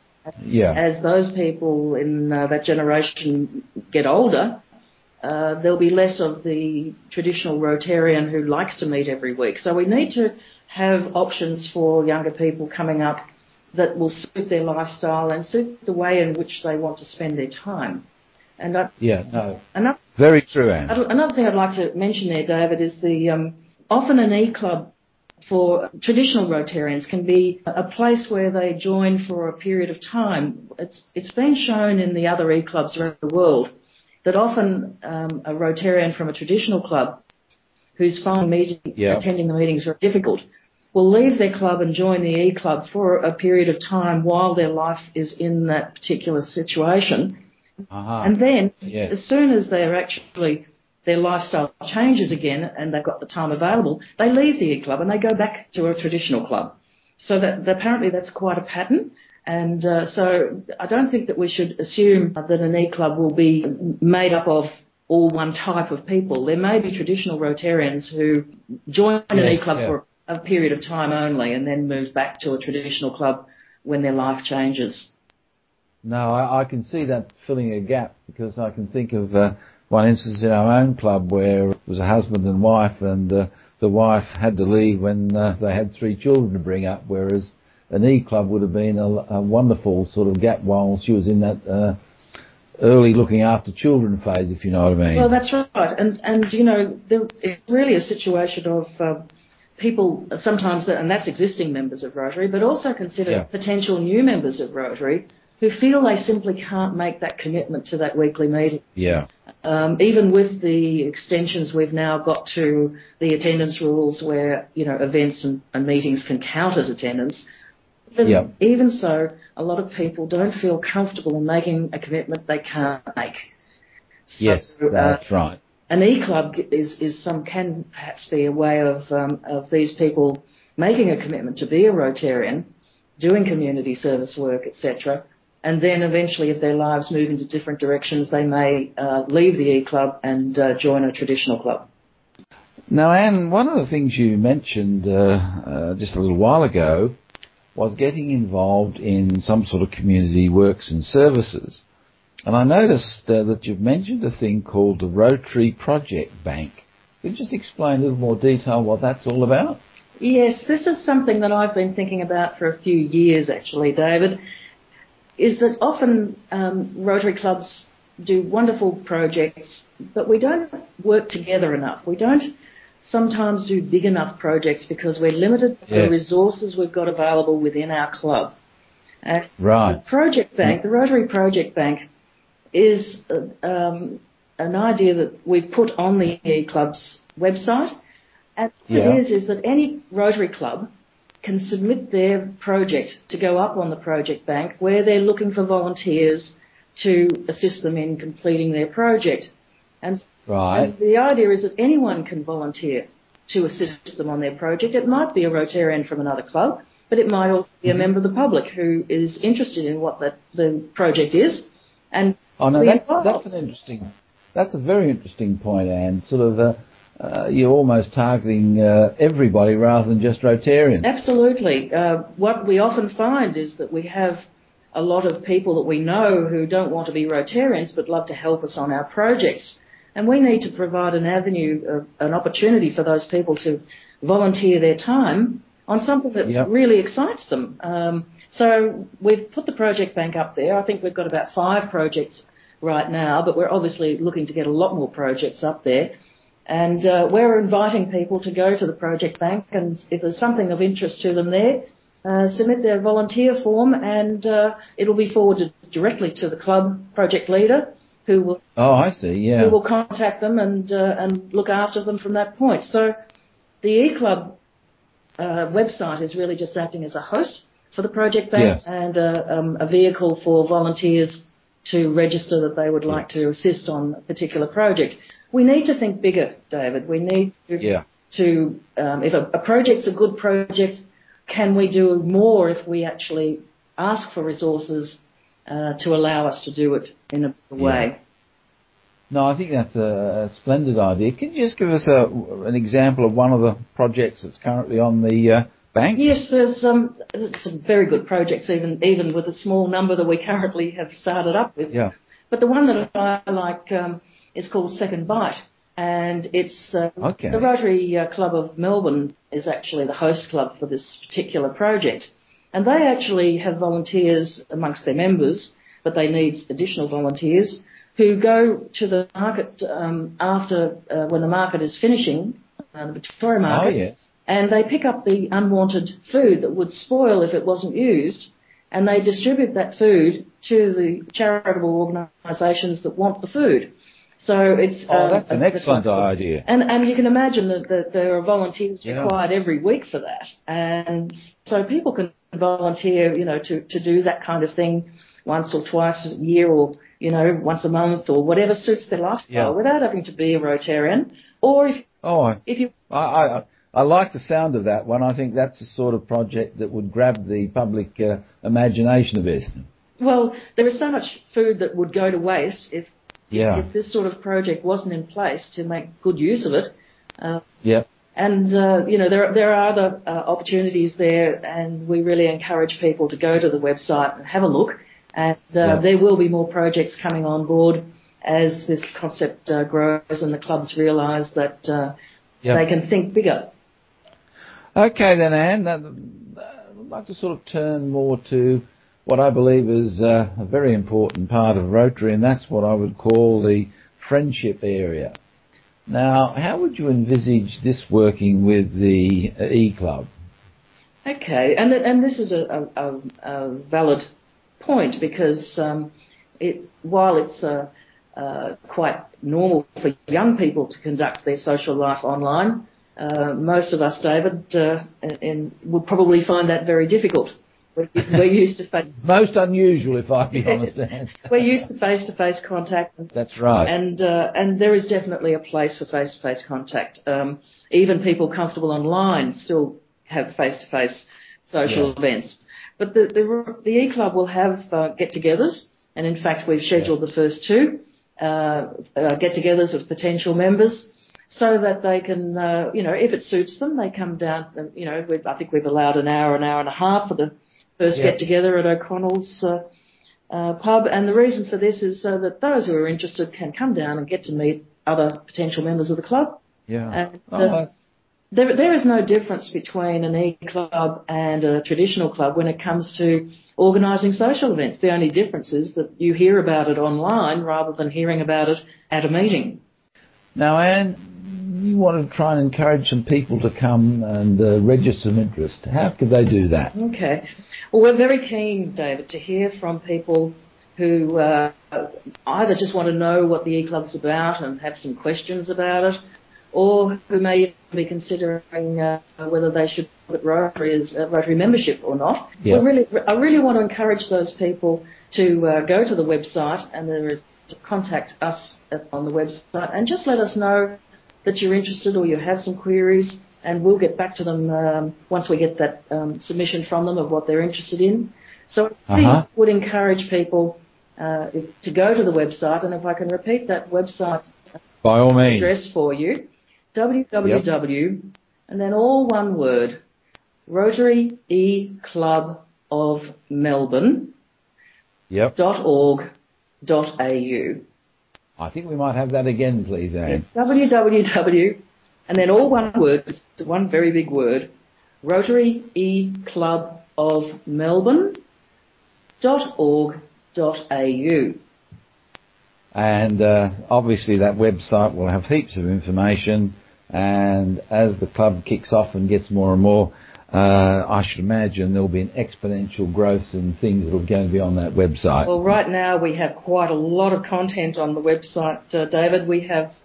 Yeah. As those people in uh, that generation get older, uh, there'll be less of the traditional Rotarian who likes to meet every week. So we need to have options for younger people coming up that will suit their lifestyle and suit the way in which they want to spend their time. And I, yeah, no, another, very true, Anne. Another thing I'd like to mention there, David, is the um, often an e-club for traditional Rotarians can be a place where they join for a period of time. It's it's been shown in the other e-clubs around the world that often um, a Rotarian from a traditional club who's finding meeting, yeah. attending the meetings very difficult will leave their club and join the e-club for a period of time while their life is in that particular situation. Uh-huh. And then, yes. as soon as they're actually their lifestyle changes again and they've got the time available, they leave the e-club and they go back to a traditional club. So that apparently that's quite a pattern. And uh, so I don't think that we should assume that an e-club will be made up of all one type of people. There may be traditional Rotarians who join an e-club yeah. for a period of time only and then move back to a traditional club when their life changes. No, I, I can see that filling a gap because I can think of uh, one instance in our own club where it was a husband and wife and uh, the wife had to leave when uh, they had three children to bring up, whereas an E club would have been a, a wonderful sort of gap while she was in that uh, early looking after children phase, if you know what I mean. Well, that's right, and and you know there, it's really a situation of uh, people sometimes, and that's existing members of Rotary, but also consider yeah. potential new members of Rotary who feel they simply can't make that commitment to that weekly meeting. Yeah. Um, even with the extensions we've now got to the attendance rules where, you know, events and, and meetings can count as attendance, even, yeah. even so, a lot of people don't feel comfortable in making a commitment they can't make. So, yes, that's uh, right. An e-club is, can perhaps be a way of um, of these people making a commitment to be a Rotarian, doing community service work, etc., and then eventually, if their lives move into different directions, they may uh, leave the E Club and uh, join a traditional club. Now, Anne, one of the things you mentioned uh, uh, just a little while ago was getting involved in some sort of community works and services. And I noticed uh, that you've mentioned a thing called the Rotary Project Bank. Could you just explain a little more detail what that's all about? Yes, this is something that I've been thinking about for a few years actually, David is that often um, Rotary clubs do wonderful projects, but we don't work together enough. We don't sometimes do big enough projects because we're limited yes. the resources we've got available within our club. And right. The project bank, the Rotary Project Bank, is um, an idea that we've put on the E Club's website. And what yeah. it is is that any Rotary club can submit their project to go up on the project bank where they're looking for volunteers to assist them in completing their project. And, right. and the idea is that anyone can volunteer to assist them on their project. It might be a Rotarian from another club, but it might also be a mm-hmm. member of the public who is interested in what that, the project is. And oh no, that, that's an interesting, that's a very interesting point, Anne. Sort of, uh, uh, you're almost targeting uh, everybody rather than just Rotarians. Absolutely. Uh, what we often find is that we have a lot of people that we know who don't want to be Rotarians but love to help us on our projects. And we need to provide an avenue, of, an opportunity for those people to volunteer their time on something that yep. really excites them. Um, so we've put the project bank up there. I think we've got about five projects right now, but we're obviously looking to get a lot more projects up there. And uh, we're inviting people to go to the project bank, and if there's something of interest to them there, uh, submit their volunteer form, and uh, it'll be forwarded directly to the club project leader, who will Oh, I see. Yeah. who will contact them and uh, and look after them from that point. So the E Club uh, website is really just acting as a host for the project bank Yes. and uh, um, a vehicle for volunteers to register that they would like to assist on a particular project. We need to think bigger, David. We need to, Yeah. to um, if a, a project's a good project, can we do more if we actually ask for resources uh, to allow us to do it in a way? No, I think that's a, a splendid idea. Can you just give us a, an example of one of the projects that's currently on the uh, bank? Yes, there's um, there's some very good projects, even even with the small number that we currently have started up with. Yeah. But the one that I like um, is called Second Bite, and it's uh, Okay. the Rotary uh, Club of Melbourne is actually the host club for this particular project, and they actually have volunteers amongst their members, but they need additional volunteers who go to the market um, after uh, when the market is finishing, uh, the Victoria Oh, market, yes. And they pick up the unwanted food that would spoil if it wasn't used, and they distribute that food to the charitable organisations that want the food. So it's Oh, um, that's an excellent a- idea. And and you can imagine that, that there are volunteers Yeah. required every week for that, and so people can volunteer, you know, to to do that kind of thing once or twice a year, or you know, once a month, or whatever suits their lifestyle, Yeah. without having to be a Rotarian. Or if Oh, I, if you I, I, I like the sound of that one. I think that's the sort of project that would grab the public uh, imagination a bit. Well, there is so much food that would go to waste if Yeah. if this sort of project wasn't in place to make good use of it. Uh, Yep. and uh, you know there there are other uh, opportunities there, and we really encourage people to go to the website and have a look. And uh, Yeah. there will be more projects coming on board as this concept uh, grows and the clubs realise that uh, they can think bigger. Okay then, Anne. I'd like to sort of turn more to what I believe is uh, a very important part of Rotary, and that's what I would call the friendship area. Now, how would you envisage this working with the uh, E Club? Okay, and and this is a, a, a, valid point because um, it while it's uh, uh, quite normal for young people to conduct their social life online, uh, most of us, David, uh, and, would probably find that very difficult. We're, we're used to face Most unusual, if I be honest, we're used to face-to-face contact, That's right. and uh, and there is definitely a place for face-to-face contact. Um, even people comfortable online still have face-to-face social Yeah. events. But the the, the E Club will have uh, get-togethers, and in fact we've scheduled the first two uh, uh, get-togethers of potential members. So that they can, uh, you know, if it suits them, they come down. And, you know, we've, I think we've allowed an hour, an hour and a half for the first Yeah. get-together at O'Connell's uh, uh, pub. And the reason for this is so that those who are interested can come down and get to meet other potential members of the club. yeah. And, Oh, uh, I- There, there is no difference between an e-club and a traditional club when it comes to organising social events. The only difference is that you hear about it online rather than hearing about it at a meeting. Now, Anne, you want to try and encourage some people to come and uh, register some interest. How could they do that? Okay. Well, we're very keen, David, to hear from people who uh, either just want to know what the e-club's about and have some questions about it, or who may be considering uh, whether they should put Rotary as uh, Rotary membership or not. Yeah. Really, I really want to encourage those people to uh, go to the website and there is to contact us on the website and just let us know that you're interested or you have some queries and we'll get back to them um, once we get that um, submission from them of what they're interested in. So I Uh-huh. would encourage people uh, if, to go to the website and if I can repeat that website By all means. address for you, www, and then all one word, Rotary E Club of Melbourne Yep. dot org dot au. I think we might have that again, please, Anne. It's www, and then all one word, just one very big word, Rotary E Club of Melbourne dot org dot au. And uh, obviously, that website will have heaps of information. And as the club kicks off and gets more and more uh, I should imagine there'll be an exponential growth in things that are going to be on that website. Well, right now we have quite a lot of content on the website, uh, David. We have